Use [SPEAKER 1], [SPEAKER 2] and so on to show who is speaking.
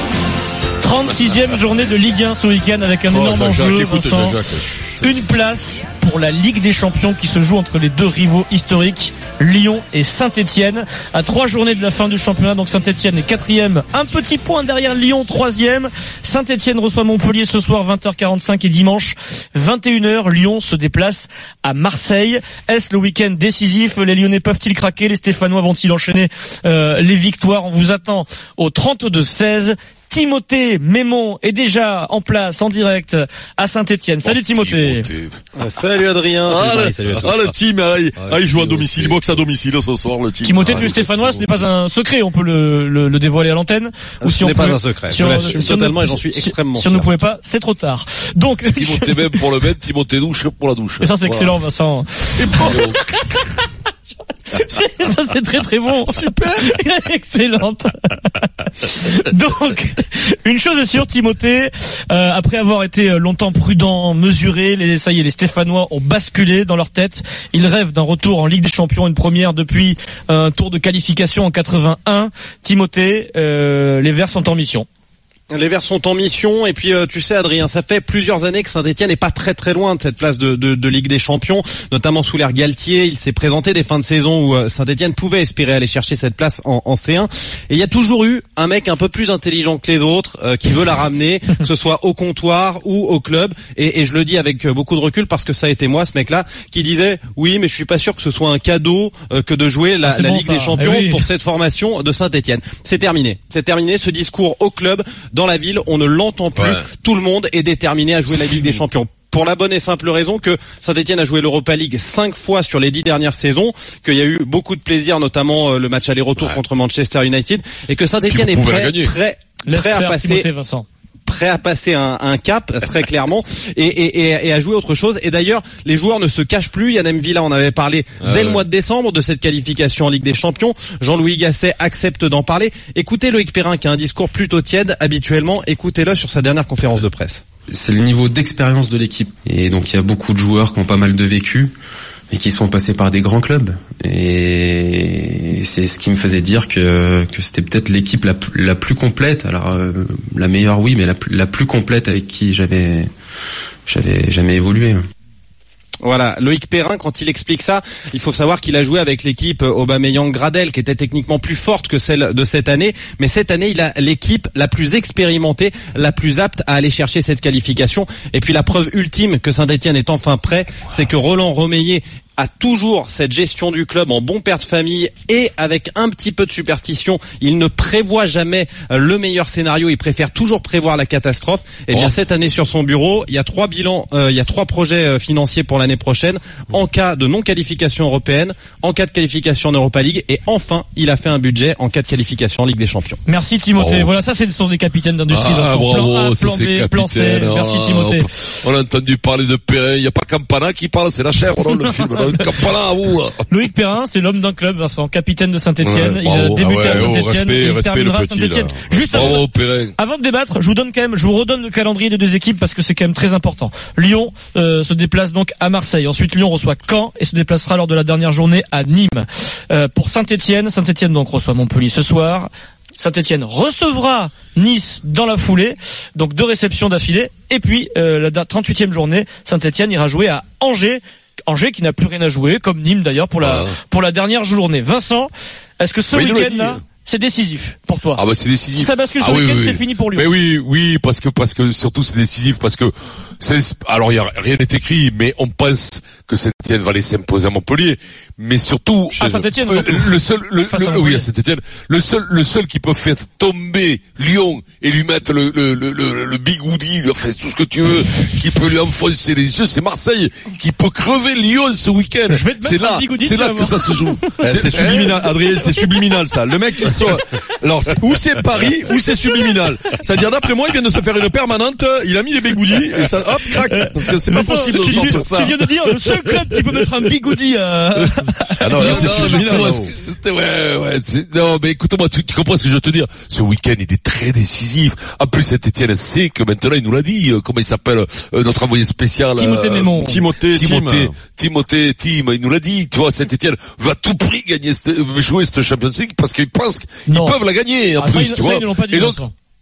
[SPEAKER 1] 36e journée de Ligue 1 ce week-end avec un
[SPEAKER 2] Oh,
[SPEAKER 1] énorme enjeu. Une place pour la Ligue des Champions qui se joue entre les deux rivaux historiques, Lyon et Saint-Etienne. À trois journées de la fin du championnat, donc Saint-Etienne est quatrième, un petit point derrière Lyon, troisième. Saint-Etienne reçoit Montpellier ce soir 20h45 et dimanche 21h, Lyon se déplace à Marseille. Est-ce le week-end décisif? Les Lyonnais peuvent-ils craquer? Les Stéphanois vont-ils enchaîner euh, les victoires? On vous attend au 32-16. Timothée Mémon est déjà en place en direct à Saint-Etienne. Salut Timothée.
[SPEAKER 3] Salut Adrien.
[SPEAKER 2] Ah,
[SPEAKER 3] Salut,
[SPEAKER 2] le,
[SPEAKER 3] salut à tous.
[SPEAKER 2] ah, le team, ah, il, ah, il joue à domicile, il boxe à domicile ce soir, le team.
[SPEAKER 1] Timothée,
[SPEAKER 2] Ah,
[SPEAKER 1] tu es stéphanois, ce n'est pas un secret, on peut le, le, le dévoiler à l'antenne. Ou
[SPEAKER 3] Ce n'est pas un secret.
[SPEAKER 1] si
[SPEAKER 3] Je
[SPEAKER 1] on- si
[SPEAKER 3] totalement et j'en suis
[SPEAKER 1] si-
[SPEAKER 3] extrêmement
[SPEAKER 1] Si on ne pouvait pas, c'est trop tard. Donc,
[SPEAKER 2] Timothée même pour le mettre, Timothée douche pour la douche.
[SPEAKER 1] et ça c'est
[SPEAKER 2] Voilà.
[SPEAKER 1] excellent Vincent. Et bon, ça c'est très très bon.
[SPEAKER 2] Super.
[SPEAKER 1] Excellente. Donc, une chose est sûre, Timothée, euh, après avoir été longtemps prudent, mesuré, les, ça y est, les Stéphanois ont basculé dans leur tête. Ils rêvent d'un retour en Ligue des Champions, une première depuis un tour de qualification en 81. Timothée, euh, les Verts sont en mission.
[SPEAKER 3] Les Verts sont en mission et puis euh, tu sais Adrien, ça fait plusieurs années que Saint-Etienne n'est pas très très loin de cette place de, de, de Ligue des Champions, notamment sous l'ère Galtier. Il s'est présenté des fins de saison où euh, Saint-Etienne pouvait espérer aller chercher cette place en, en C1. Et il y a toujours eu un mec un peu plus intelligent que les autres euh, qui veut la ramener, que ce soit au comptoir ou au club. Et, et je le dis avec beaucoup de recul parce que ça a été moi ce mec-là qui disait oui mais je suis pas sûr que ce soit un cadeau euh, que de jouer la,
[SPEAKER 1] Ah, c'est
[SPEAKER 3] la
[SPEAKER 1] bon,
[SPEAKER 3] Ligue
[SPEAKER 1] ça.
[SPEAKER 3] des Champions
[SPEAKER 1] Eh oui.
[SPEAKER 3] pour cette formation de Saint-Etienne. C'est terminé. C'est terminé ce discours au club, dans la ville, on ne l'entend plus.
[SPEAKER 2] Ouais.
[SPEAKER 3] Tout le monde est déterminé à jouer la Ligue des Champions. Pour la bonne et simple raison que Saint-Etienne a joué l'Europa League cinq fois sur les dix dernières saisons, qu'il y a eu beaucoup de plaisir, notamment euh, le match aller-retour
[SPEAKER 2] Ouais.
[SPEAKER 3] contre Manchester United, et que Saint-Etienne est prêt, prêt, à passer
[SPEAKER 1] Timothée, Vincent.
[SPEAKER 3] Prêt à passer un, un cap très clairement et, et, et, et à jouer autre chose. Et d'ailleurs, les joueurs ne se cachent plus. Yann Villa en avait parlé
[SPEAKER 2] Ah
[SPEAKER 3] dès le mois de décembre de cette qualification en Ligue des Champions. Jean-Louis Gasset accepte d'en parler. Écoutez Loïc Perrin qui a un discours plutôt tiède habituellement. Écoutez-le sur sa dernière conférence de presse.
[SPEAKER 4] c'est le niveau d'expérience de l'équipe. Et donc il y a beaucoup de joueurs qui ont pas mal de vécu et qui sont passés par des grands clubs. Et c'est ce qui me faisait dire que, c'était peut-être l'équipe la, plus- complète. Alors euh, la meilleure oui, mais la, plus- la plus complète avec qui j'avais j'avais jamais évolué.
[SPEAKER 3] Voilà, Loïc Perrin, quand il explique ça, il faut savoir qu'il a joué avec l'équipe Aubameyang-Gradel, qui était techniquement plus forte que celle de cette année. Mais cette année, il a l'équipe la plus expérimentée, la plus apte à aller chercher cette qualification. Et puis la preuve ultime que Saint-Etienne est enfin prêt, c'est que Roland Romeillet a toujours cette gestion du club en bon père de famille et avec un petit peu de superstition. Il ne prévoit jamais euh, le meilleur scénario. Il préfère toujours prévoir la catastrophe. Et bien
[SPEAKER 2] Oh.
[SPEAKER 3] cette année sur son bureau, il y a trois bilans, euh, il y a trois projets euh, financiers pour l'année prochaine. En cas de non qualification européenne, en cas de qualification en Europa League et enfin, il a fait un budget en cas de qualification en Ligue des Champions.
[SPEAKER 1] Merci Timothée.
[SPEAKER 2] Bravo.
[SPEAKER 1] Voilà, ça c'est ce sont des capitaines d'industrie.
[SPEAKER 2] Ah,
[SPEAKER 1] Vincent. plan A,
[SPEAKER 2] bravo,
[SPEAKER 1] plan
[SPEAKER 2] c'est
[SPEAKER 1] B, plan C.
[SPEAKER 2] capitaine.
[SPEAKER 1] Merci
[SPEAKER 2] Ah,
[SPEAKER 1] Timothée.
[SPEAKER 2] On a entendu parler de Perrin, il n'y a pas Campana qui parle, c'est la chèvre dans le film. Vous, là.
[SPEAKER 1] Loïc Perrin, c'est l'homme d'un club, Vincent, capitaine de Saint-Etienne.
[SPEAKER 2] Ouais,
[SPEAKER 1] il a débuté
[SPEAKER 2] Ah ouais,
[SPEAKER 1] à
[SPEAKER 2] oh,
[SPEAKER 1] Saint-Etienne et il terminera à Saint-Etienne.
[SPEAKER 2] Perrin.
[SPEAKER 1] avant de débattre, je vous donne quand même, je vous redonne le calendrier des deux équipes parce que c'est quand même très important. Lyon euh, se déplace donc à Marseille. Ensuite, Lyon reçoit Caen et se déplacera lors de la dernière journée à Nîmes. Euh, pour Saint-Etienne, Saint-Etienne donc reçoit Montpellier ce soir. Saint-Etienne recevra Nice dans la foulée, donc deux réceptions d'affilée. Et puis euh, la 38e journée, Saint-Etienne ira jouer à Angers. Angers qui n'a plus rien à jouer, comme Nîmes d'ailleurs pour la
[SPEAKER 2] Ah.
[SPEAKER 1] pour la dernière journée. Vincent, est-ce que ce
[SPEAKER 2] Oui,
[SPEAKER 1] week-end-là,
[SPEAKER 2] dit.
[SPEAKER 1] c'est décisif? Pour toi.
[SPEAKER 2] Ah bah c'est décisif.
[SPEAKER 1] Si ça bascule ce
[SPEAKER 2] Ah oui, oui,
[SPEAKER 1] c'est
[SPEAKER 2] oui.
[SPEAKER 1] fini pour Lyon.
[SPEAKER 2] Mais oui, oui, parce que parce que surtout c'est décisif parce que c'est alors il y a rien n'est écrit, mais on pense que Saint-Etienne va laisser imposer à Montpellier, mais surtout
[SPEAKER 1] À Saint-Étienne,
[SPEAKER 2] euh, le seul le, oui à Saint-Etienne, le seul le seul qui peut faire tomber Lyon et lui mettre le le le, le, le bigoudi, enfin tout ce que tu veux, qui peut lui enfoncer les yeux, c'est Marseille qui peut crever Lyon ce week-end.
[SPEAKER 1] Je vais te mettre
[SPEAKER 2] C'est là, c'est là que ça se joue.
[SPEAKER 5] Eh, C'est subliminal, Adrien, c'est subliminal ça. Le mec il soit, alors c'est- ou c'est Paris ou c'est subliminal. C'est-à-dire d'après moi il vient de se faire une permanente, il a mis les bégoudis et ça hop crac parce que c'est pas possible de
[SPEAKER 1] tu, tu-
[SPEAKER 5] sortir
[SPEAKER 1] tu
[SPEAKER 5] ça.
[SPEAKER 1] viens de dire le seul club qui peut mettre un bigoudi euh,
[SPEAKER 5] Ah non, là, c'est subliminal.
[SPEAKER 2] Ouais, ouais, c'est- non, mais écoute-moi, tu, tu comprends ce que je veux te dire. Ce week-end, il est très décisif. En plus, Saint-Etienne sait que maintenant, il nous l'a dit, euh, comment il s'appelle, euh, notre envoyé spécial.
[SPEAKER 1] Timothée
[SPEAKER 2] euh,
[SPEAKER 1] Mémon.
[SPEAKER 5] Timothée,
[SPEAKER 2] Timothée,
[SPEAKER 5] Tim.
[SPEAKER 2] Timothée, Tim, il nous l'a dit, tu vois, Saint-Etienne va à tout prix gagner, cette- euh, jouer cette Champions League parce qu'ils pensent qu'ils peuvent la gagner, en
[SPEAKER 1] Ah,
[SPEAKER 2] plus,
[SPEAKER 1] ils-
[SPEAKER 2] tu
[SPEAKER 1] ça,
[SPEAKER 2] vois.
[SPEAKER 1] ils ne l'ont pas dit,
[SPEAKER 2] Et donc.